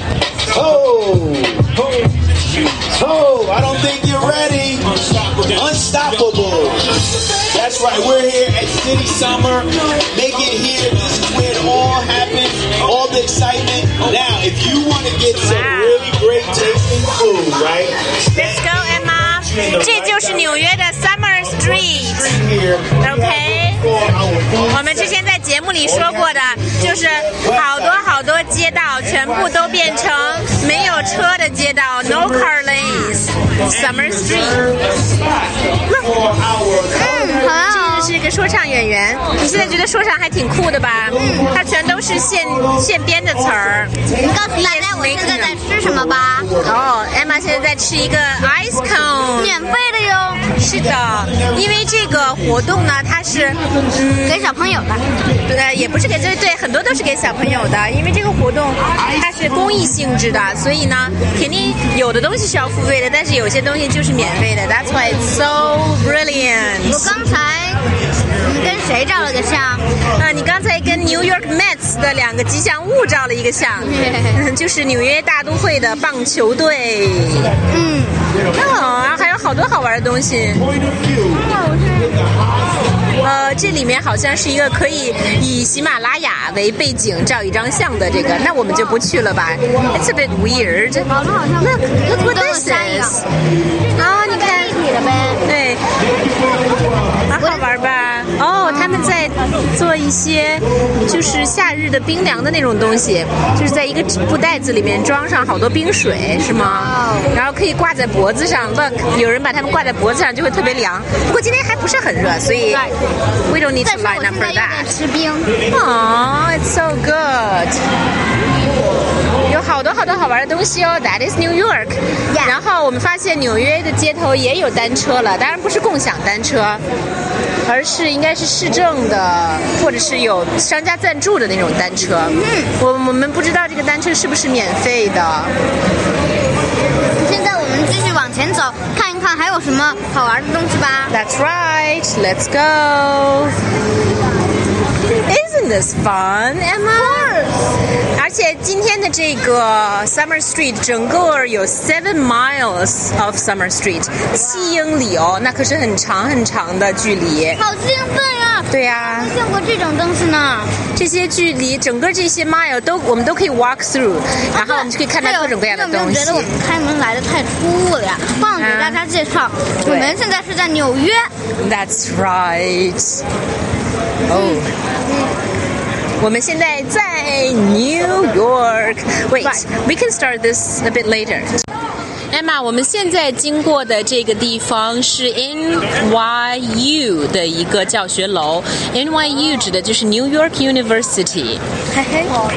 Ho! Ho! I don't think you're ready. Unstoppable. That's right. We're here at City Summer. Make it here. This is where it all happens. All the excitement. Now, if you want to get some Wow. really great tasting food, right? Let's go, Emma。这就是纽约的 Summer Street。 Here. Okay. For our food 我们之前在节目里说过的，就是好多好多街道全部都变成没有车的街道，No car lanes，Summer Street。 for our 嗯，很好。这个是一个说唱演员，你现在觉得说唱还挺酷的吧？嗯，它全都是现现编的词儿。你告诉奶奶我这个在吃什么吧？哦，Emma 现在在吃一个 ice cone。免费的哟，是的，因为这个活动呢，它是嗯。给小朋友的。对，也不是给，就是对，很多都是给小朋友的，因为这个活动它是公益性质的，所以呢，肯定有的东西是要付费的，但是有些东西就是免费的。That's why it's so brilliant。我刚才嗯跟谁照了个相？啊，你刚才跟 New York Mets 的两个吉祥物照了一个 相，嗯就是纽约大都会的棒球队。嗯，啊，还有好多好玩的东西。 point of view. 呃，这里面好像是一个可以以喜马拉雅为背景照一张相的这个，那我们就不去了吧。It's 哎 a bit weird. Look, look what 都有 this 山一样 is. 啊，你看，你的呗。对，很好玩吧？哦，他们在做一些就是夏日的冰凉的那种东西，就是在一个布袋子里面装上好多冰水，是吗？哦然后可以挂在脖子上。Look，有人把它们挂在脖子上就会特别凉。不过今天还不是很热，所以 we don't need 再 to 说我 line 现 up 在 for 又在 that。吃冰，哦，it's so good。有好多好多好玩的东西哦，That is New York。 Yeah 然后我们发现纽约的街头也有单车了，当然不是共享单车，而是应该是市政的，或者是有商家赞助的那种单车。嗯，我我们不知道这个单车是不是免费的。现在我们继续往前走，看一看还有什么好玩的东西吧。 That's right. Let's go. Isn't this fun, Emma? 而且今天的这个 Summer Street 整个有 seven miles of Summer Street，七英里哦，那可是很长很长的距离。好兴奋呀、对呀、没见过这种东西呢。这些距离，整个这些 mile 都我们都可以 walk through，然后我们就可以哦看到各种各样的还有东你有没有西觉得。我们开门来的太突兀了呀？忘了给大家介绍，我对们现在是在纽约。 That's right。哦，我们现在在 New York。Wait, we can start this a bit later. Emma，我们现在经过的这个地方是 NYU 的一个教学楼。NYU 指的就是 New York University。嘿嘿，